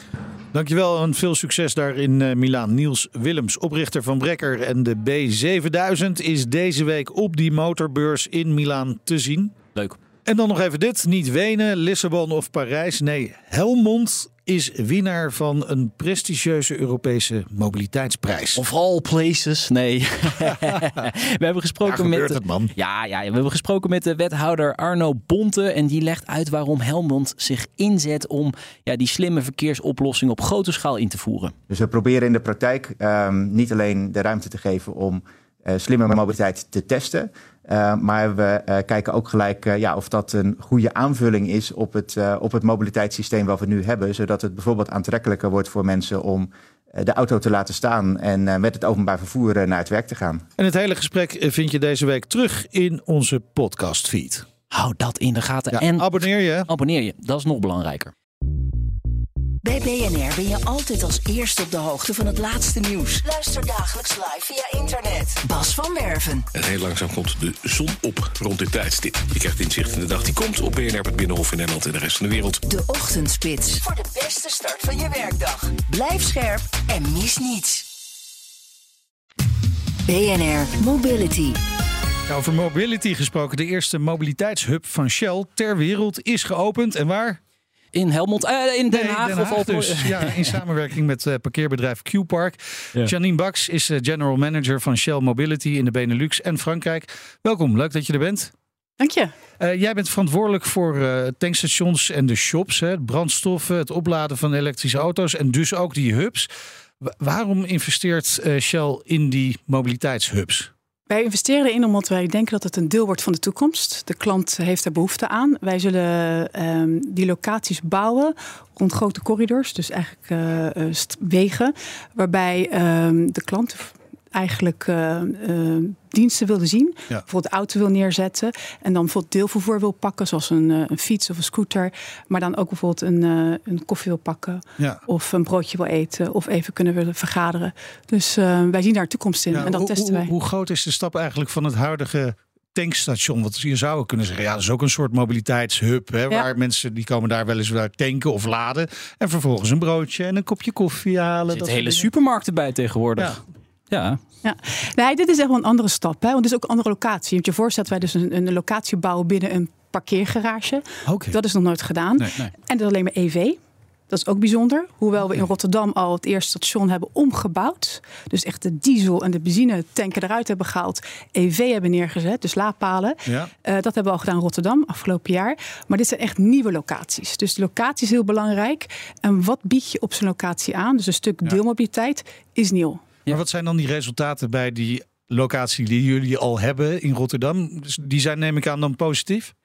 Dankjewel en veel succes daar in eh, Milaan. Niels Willems, oprichter van Brekker en de B7000 is deze week op die motorbeurs in Milaan te zien. Leuk. En dan nog even dit. Niet Wenen, Lissabon of Parijs. Nee, Helmond is winnaar van een prestigieuze Europese mobiliteitsprijs. Of all places. Nee. we hebben gesproken met. het, man. Ja, ja, we hebben gesproken met de wethouder Arno Bonte. En die legt uit waarom Helmond zich inzet om ja, die slimme verkeersoplossing op grote schaal in te voeren. Dus we proberen in de praktijk ehm, niet alleen de ruimte te geven om slimme mobiliteit te testen. eh, maar we eh, kijken ook gelijk eh, ja, of dat een goede aanvulling is op het, eh, op het mobiliteitssysteem wat we nu hebben. Zodat het bijvoorbeeld aantrekkelijker wordt voor mensen om eh, de auto te laten staan en eh, met het openbaar vervoer eh, naar het werk te gaan. En het hele gesprek eh, vind je deze week terug in onze podcastfeed. Hou dat in de gaten. Ja, en abonneer je. abonneer je. Dat is nog belangrijker. Bij BNR ben je altijd als eerste op de hoogte van het laatste nieuws. Luister dagelijks live via internet. Bas van Werven. En heel langzaam komt de zon op rond dit tijdstip. Je krijgt inzicht in de dag die komt op BNR, het Binnenhof in Nederland en de rest van de wereld. De Ochtendspits. Voor de beste start van je werkdag. Blijf scherp en mis niets. BNR Mobility. Over mobility gesproken. De eerste mobiliteitshub van Shell ter wereld is geopend. En waar? In Helmond, eh, in Den Nee, Haag. Den of Haag dus. Ja, in samenwerking met eh, parkeerbedrijf Q-Park. Ja. Janine Bax is eh, general manager van Shell Mobility in de Benelux en Frankrijk. Welkom, leuk dat je er bent. Dank je. Eh, jij bent verantwoordelijk voor eh, tankstations en de shops, hè, brandstoffen, het opladen van elektrische auto's en dus ook die hubs. Wa- waarom investeert eh, Shell in die mobiliteitshubs? Wij investeren erin omdat wij denken dat het een deel wordt van de toekomst. De klant heeft er behoefte aan. Wij zullen ehm, die locaties bouwen rond grote corridors, dus eigenlijk eh, eh, wegen, waarbij ehm, de klant eigenlijk eh, eh, diensten wilde zien. Bijvoorbeeld de auto wil neerzetten en dan bijvoorbeeld deelvervoer wil pakken, zoals een, eh, een fiets of een scooter. Maar dan ook bijvoorbeeld een, eh, een koffie wil pakken Ja. of een broodje wil eten of even kunnen willen vergaderen. Dus eh, wij zien daar toekomst in Ja, en dat hoe, testen wij. Hoe groot is de stap eigenlijk van het huidige tankstation? Want je zou kunnen zeggen, ja, dat is ook een soort mobiliteitshub. Hè, Waar mensen die komen daar weliswaar tanken of laden. En vervolgens een broodje en een kopje koffie halen. Er dat zitten hele dingen. supermarkten bij tegenwoordig. Ja. Ja, nee, dit is echt wel een andere stap. Hè? Want dit is ook een andere locatie. Je moet je voorstellen dat wij dus een, een locatie bouwen binnen een parkeergarage. Dat is nog nooit gedaan. Nee, nee. En dat is alleen maar EV. Dat is ook bijzonder. Hoewel we in Rotterdam al het eerste station hebben omgebouwd. Dus echt de diesel en de benzine tanken eruit hebben gehaald. EV hebben neergezet, dus laadpalen. Ja. Eh, dat hebben we al gedaan in Rotterdam afgelopen jaar. Maar dit zijn echt nieuwe locaties. Dus de locatie is heel belangrijk. En wat bied je op zo'n locatie aan? Dus een stuk deelmobiliteit is nieuw. Maar wat zijn dan die resultaten bij die locatie die jullie al hebben in Rotterdam? Dus die zijn neem ik aan dan positief?